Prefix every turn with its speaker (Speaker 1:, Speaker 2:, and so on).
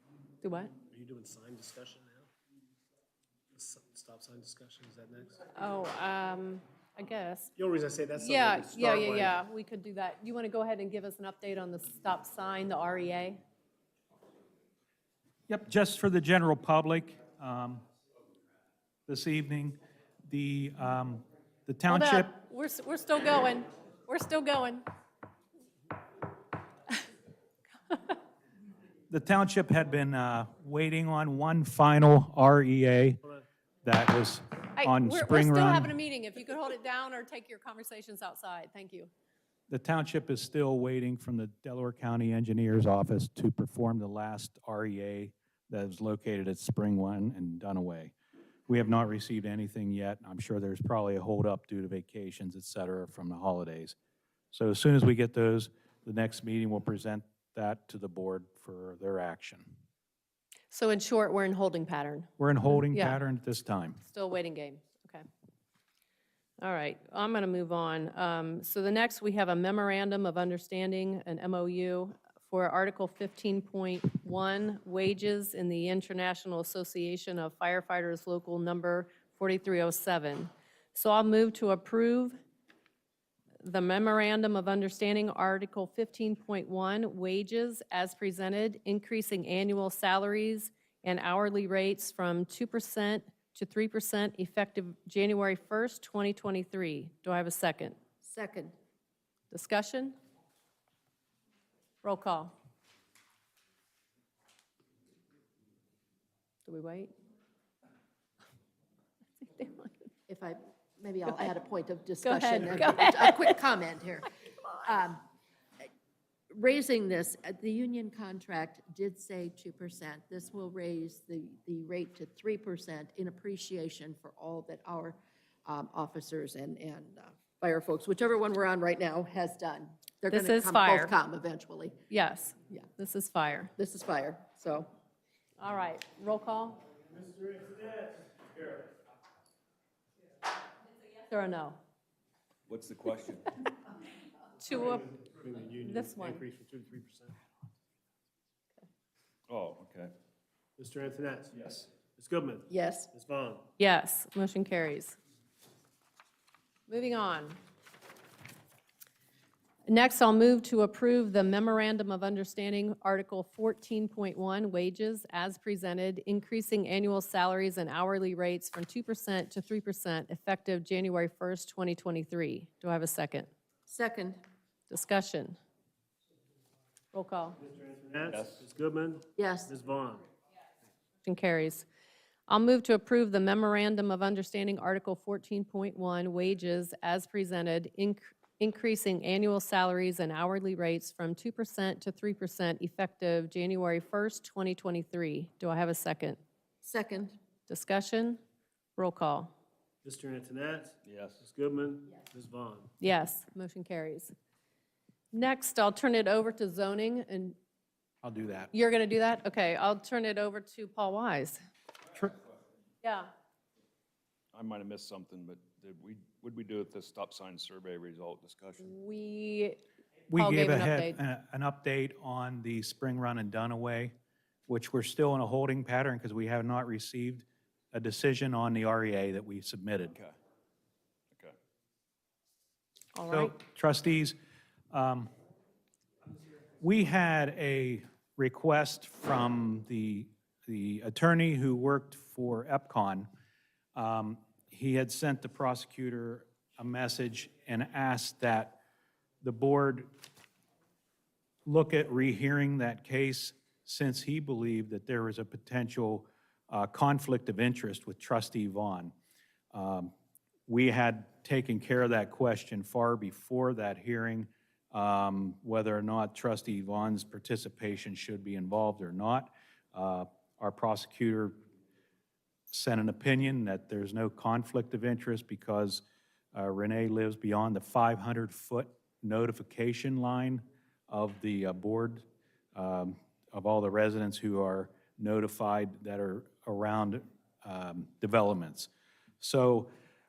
Speaker 1: Do what?
Speaker 2: Are you doing sign discussion now? S- Stop sign discussion, is that next?
Speaker 1: Oh, um, I guess.
Speaker 2: The only reason I say that's something we
Speaker 1: Yeah,
Speaker 2: could
Speaker 1: yeah,
Speaker 2: start
Speaker 1: yeah,
Speaker 2: with.
Speaker 1: yeah, we could do that. You want to go ahead and give us an update on the stop sign, the E REA?
Speaker 3: Yep, just for the general public, um, this evening, the, um, the
Speaker 1: Hold
Speaker 3: township,
Speaker 1: up. We're, s- we're still going. We're still going.
Speaker 3: the township had been, uh, waiting on one final REA that was
Speaker 1: Hey,
Speaker 3: on
Speaker 1: we're-
Speaker 3: Spring
Speaker 1: We're still having a
Speaker 3: Run.
Speaker 1: meeting. If you could hold it down or take your conversations outside, thank you.
Speaker 3: The township is still waiting from the Delaware County Engineers Office to perform the last REA that is located at Spring Run and Dunaway. We have not received anything yet. I'm sure there's probably a holdup due to vacations, et cetera, from the holidays. So as soon as we get those, the next meeting will present that to the board for their action.
Speaker 1: So in short, we're in holding pattern,
Speaker 3: We're in holding
Speaker 1: Yeah.
Speaker 3: pattern at this time.
Speaker 1: still waiting game. Okay. All right, I'm going to move on. Um, So the next, we have a memorandum of understanding, an MOU, for Article 15.1 wages in the International Association of Firefighters Local Number 4307. So I'll move to approve the memorandum of understanding, Article 15.1, wages as presented, increasing annual salaries and hourly rates from 2% to 3% effective January 1st, 2023. Do I have a second?
Speaker 4: Second.
Speaker 1: Discussion? Roll call. Do we wait?
Speaker 4: If I, maybe I'll add a point of
Speaker 1: ahead,
Speaker 4: discussion. and
Speaker 1: go
Speaker 4: a- A quick comment here. Um, Raising this, uh, the union contract did say 2%. This will raise the, the rate to 3% in appreciation for all that our um, officers and, and uh, fire folks, whichever one we're on right now, has done. They're
Speaker 1: This
Speaker 4: gonna
Speaker 1: is
Speaker 4: come-
Speaker 1: fire.
Speaker 4: Both come eventually.
Speaker 1: Yes.
Speaker 4: Yeah.
Speaker 1: This is fire.
Speaker 4: This is fire, so.
Speaker 1: All right, roll call. Mr. Or a no?
Speaker 5: What's the question?
Speaker 1: Two, of-
Speaker 2: Between the union
Speaker 1: This one.
Speaker 2: Increase from two to three percent.
Speaker 5: Oh, okay.
Speaker 2: Mr. Antoinette? Yes. Ms. Goodman?
Speaker 4: Yes.
Speaker 2: Ms. Vaughn?
Speaker 1: yes, motion carries. Moving on. Next, I'll move to approve the Memorandum of Understanding, Article 14.1, Wages as presented, increasing annual salaries and hourly rates from 2% to 3% effective January 1st, 2023. Do I have a second?
Speaker 4: Second.
Speaker 1: Discussion. Roll call.
Speaker 2: Antoinette? Ms. Goodman?
Speaker 4: Yes.
Speaker 2: Ms. Vaughn?
Speaker 1: Motion carries. I'll move to approve the Memorandum of Understanding, Article 14.1, Wages as presented, inc- increasing annual salaries and hourly rates from 2% to 3% effective January 1st, 2023. Do I have a second?
Speaker 4: Second.
Speaker 1: Discussion? Roll call.
Speaker 2: Mr. Antoinette?
Speaker 5: Yes.
Speaker 2: Ms. Goodman? Ms. Vaughn?
Speaker 1: Yes, motion carries. Next, I'll turn it over to zoning, and
Speaker 3: I'll do that.
Speaker 1: you're going to do that? Okay, I'll turn it over to Paul Wise.
Speaker 3: Tr-
Speaker 1: Yeah.
Speaker 5: I might have missed something, but did we, would we do it the stop sign survey result discussion?
Speaker 1: We,
Speaker 3: We
Speaker 1: Paul
Speaker 3: gave
Speaker 1: gave
Speaker 3: a
Speaker 1: an
Speaker 3: head,
Speaker 1: update.
Speaker 3: a- an update on the Spring Run and Dunaway, which we're still in a holding pattern because we have not received a decision on the REA that we submitted.
Speaker 5: Okay. Okay.
Speaker 1: all right.
Speaker 3: So trustees, um, we had a request from the, the attorney who worked for EPCON. Um, He had sent the prosecutor a message and asked that the board look at rehearing that case since he believed that there was a potential uh, conflict of interest with trustee Vaughn Um, we had taken care of that question far before that hearing, um, whether or not trustee Vaughn's participation should be involved or not. Uh, Our prosecutor sent an opinion that there's no conflict of interest because uh, Renee lives beyond the 500-foot notification line of the uh, board, um, of all the residents who are notified that are around um, developments. So